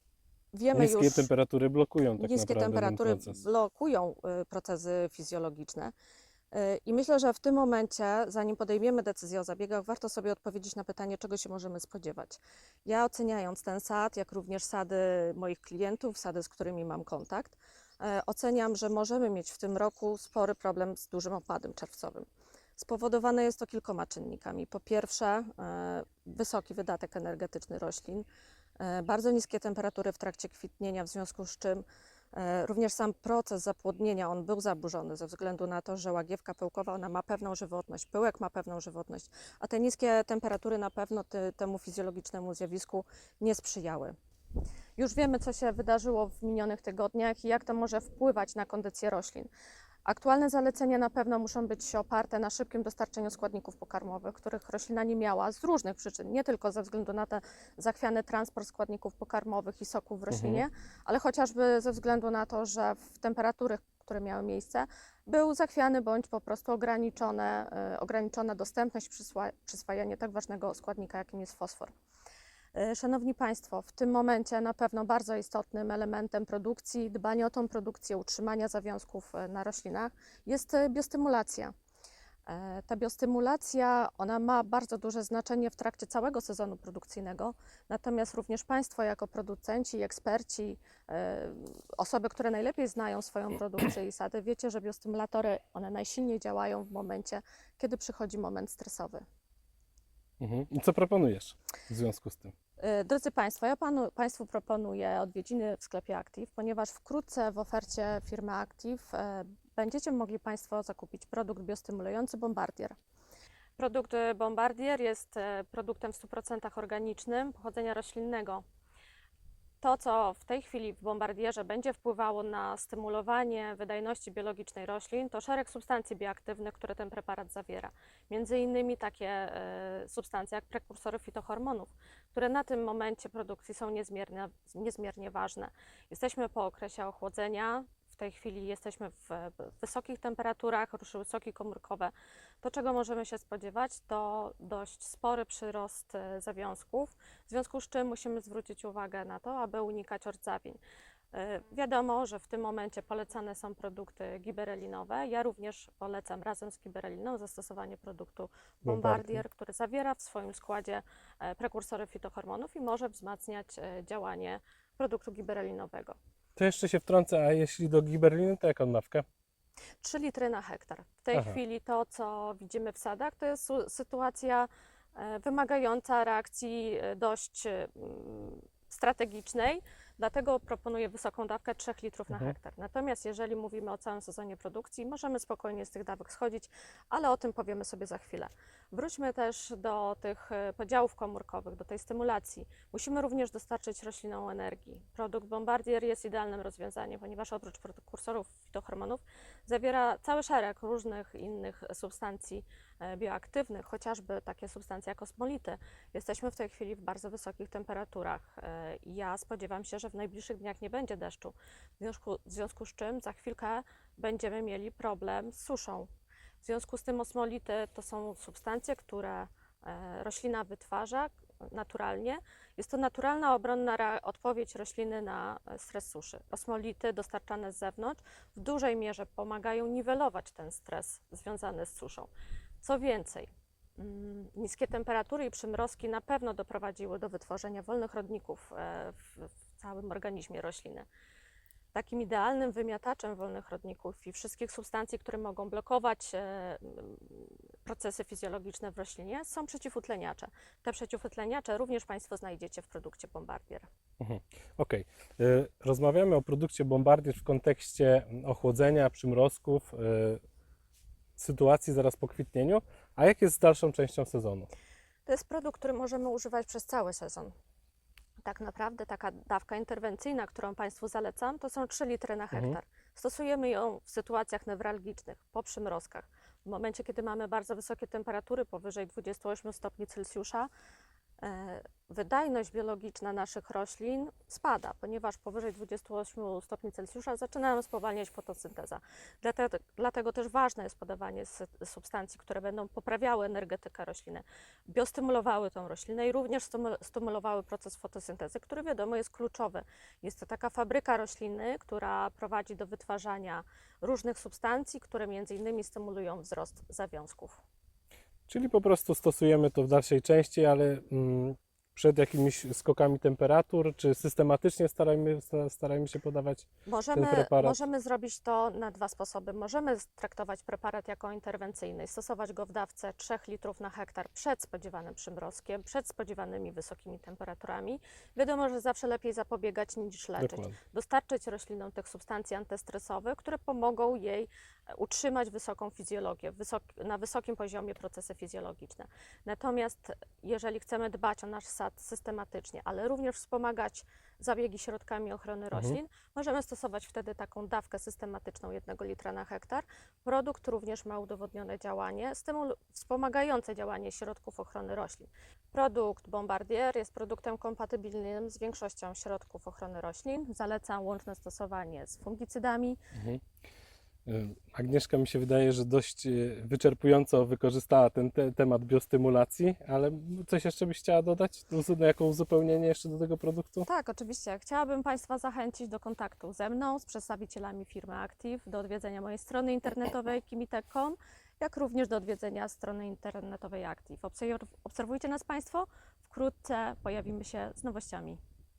Y, Wiemy Niskie już, temperatury blokują tak niskie temperatury proces. blokują y, procesy fizjologiczne. Y, I myślę, że w tym momencie, zanim podejmiemy decyzję o zabiegach, warto sobie odpowiedzieć na pytanie, czego się możemy spodziewać. Ja oceniając ten sad, jak również sady moich klientów, sady, z którymi mam kontakt, e, oceniam, że możemy mieć w tym roku spory problem z dużym opadem czerwcowym. Spowodowane jest to kilkoma czynnikami. Po pierwsze, wysoki wydatek energetyczny roślin, bardzo niskie temperatury w trakcie kwitnienia, w związku z czym e, również sam proces zapłodnienia on był zaburzony ze względu na to, że łagiewka pyłkowa ona ma pewną żywotność, pyłek ma pewną żywotność, a te niskie temperatury na pewno ty, temu fizjologicznemu zjawisku nie sprzyjały. Już wiemy, co się wydarzyło w minionych tygodniach i jak to może wpływać na kondycję roślin. Aktualne zalecenia na pewno muszą być oparte na szybkim dostarczeniu składników pokarmowych, których roślina nie miała z różnych przyczyn, nie tylko ze względu na ten zachwiany transport składników pokarmowych i soków w roślinie, ale chociażby ze względu na to, że w temperatury, które miały miejsce, był zachwiany bądź po prostu ograniczone, e, ograniczona dostępność przyswa- przyswajania tak ważnego składnika, jakim jest fosfor. E, Szanowni Państwo, w tym momencie na pewno bardzo istotnym elementem produkcji, dbania o tą produkcję, utrzymania zawiązków e, na roślinach jest e, biostymulacja. Ta biostymulacja, ona ma bardzo duże znaczenie w trakcie całego sezonu produkcyjnego, natomiast również Państwo jako producenci, eksperci, osoby, które najlepiej znają swoją produkcję i sady, wiecie, że biostymulatory, one najsilniej działają w momencie, kiedy przychodzi moment stresowy. Mhm. I co proponujesz w związku z tym? Y, Drodzy Państwo, ja panu, Państwu proponuję odwiedziny w sklepie Active, ponieważ wkrótce w ofercie firmy Active e, będziecie mogli Państwo zakupić produkt biostymulujący Bombardier. Produkt e, Bombardier jest e, produktem w 100% organicznym pochodzenia roślinnego. To, co w tej chwili w Bombardierze będzie wpływało na stymulowanie wydajności biologicznej roślin, to szereg substancji bioaktywnych, które ten preparat zawiera. Między innymi takie e, substancje jak prekursory fitohormonów, które na tym momencie produkcji są niezmiernie, niezmiernie ważne. Jesteśmy po okresie ochłodzenia. W tej chwili jesteśmy w wysokich temperaturach, ruszyły soki komórkowe. To, czego możemy się spodziewać, to dość spory przyrost e, zawiązków, w związku z czym musimy zwrócić uwagę na to, aby unikać ordzawień. E, Wiadomo, że w tym momencie polecane są produkty giberelinowe. Ja również polecam razem z gibereliną zastosowanie produktu Bombardier, który zawiera w swoim składzie e, prekursory fitohormonów i może wzmacniać działanie produktu giberelinowego. To jeszcze się wtrącę, a jeśli do giberliny, to jaką nawkę? 3 litry na hektar. W tej Aha. chwili to, co widzimy w sadach, to jest sytuacja e, wymagająca reakcji e, dość e, mm, strategicznej, dlatego proponuję wysoką dawkę 3 litrów na Mhm. hektar. Natomiast jeżeli mówimy o całym sezonie produkcji, możemy spokojnie z tych dawek schodzić, ale o tym powiemy sobie za chwilę. Wróćmy też do tych e, podziałów komórkowych, do tej stymulacji. Musimy również dostarczyć roślinom energii. Produkt Bombardier jest idealnym rozwiązaniem, ponieważ oprócz prekursorów fitohormonów zawiera cały szereg różnych innych substancji bioaktywnych, chociażby takie substancje jak osmolity. Jesteśmy w tej chwili w bardzo wysokich temperaturach. e, Ja spodziewam się, że w najbliższych dniach nie będzie deszczu, w związku, w związku z czym za chwilkę będziemy mieli problem z suszą. W związku z tym osmolity to są substancje, które e, roślina wytwarza naturalnie. Jest to naturalna obronna odpowiedź rośliny na e, stres suszy. Osmolity dostarczane z zewnątrz w dużej mierze pomagają niwelować ten stres związany z suszą. Co więcej, mm, niskie temperatury i przymrozki na pewno doprowadziły do wytworzenia wolnych rodników e, w, w całym organizmie rośliny. Takim idealnym wymiataczem wolnych rodników i wszystkich substancji, które mogą blokować e, mm, procesy fizjologiczne w roślinie, są przeciwutleniacze. Te przeciwutleniacze również Państwo znajdziecie w produkcie Bombardier. Okej. Y, Rozmawiamy o produkcie Bombardier w kontekście ochłodzenia, przymrozków, sytuacji zaraz po kwitnieniu. A jak jest z dalszą częścią sezonu? To jest produkt, który możemy używać przez cały sezon. Tak naprawdę taka dawka interwencyjna, którą Państwu zalecam, to są 3 litry na Mhm. hektar. Stosujemy ją w sytuacjach newralgicznych, po przymrozkach. W momencie, kiedy mamy bardzo wysokie temperatury, powyżej 28 stopni Celsjusza, e, wydajność biologiczna naszych roślin spada, ponieważ powyżej 28 stopni Celsjusza zaczynają spowalniać fotosynteza. Dlatego, dlatego też ważne jest podawanie substancji, które będą poprawiały energetykę rośliny, biostymulowały tą roślinę i również stymu- stymulowały proces fotosyntezy, który wiadomo jest kluczowy. Jest to taka fabryka rośliny, która prowadzi do wytwarzania różnych substancji, które między innymi stymulują wzrost zawiązków. Czyli po prostu stosujemy to w dalszej części, ale mm, przed jakimiś skokami temperatur, czy systematycznie starajmy, sta- starajmy się podawać Możemy, preparat? możemy zrobić to na dwa sposoby. Możemy traktować preparat jako interwencyjny stosować go w dawce 3 litrów na hektar przed spodziewanym przymrozkiem, przed spodziewanymi wysokimi temperaturami. Wiadomo, że zawsze lepiej zapobiegać niż leczyć. dokładnie. Dostarczyć roślinom tych substancji antystresowych, które pomogą jej utrzymać wysoką fizjologię, wysok, na wysokim poziomie procesy fizjologiczne. Natomiast jeżeli chcemy dbać o nasz sad systematycznie, ale również wspomagać zabiegi środkami ochrony Mhm. roślin, możemy stosować wtedy taką dawkę systematyczną 1 litra na hektar. Produkt również ma udowodnione działanie stymul- wspomagające działanie środków ochrony roślin. Produkt Bombardier jest produktem kompatybilnym z większością środków ochrony roślin. Zalecam łączne stosowanie z fungicydami. Mhm. Y, Agnieszka mi się wydaje, że dość y, wyczerpująco wykorzystała ten te, temat biostymulacji, ale coś jeszcze byś chciała dodać? Uzu- Jako uzupełnienie jeszcze do tego produktu? Tak, oczywiście. Chciałabym Państwa zachęcić do kontaktu ze mną, z przedstawicielami firmy Active, do odwiedzenia mojej strony internetowej kimitek.com, jak również do odwiedzenia strony internetowej Active. Obserw- Obserwujcie nas Państwo, wkrótce pojawimy się z nowościami.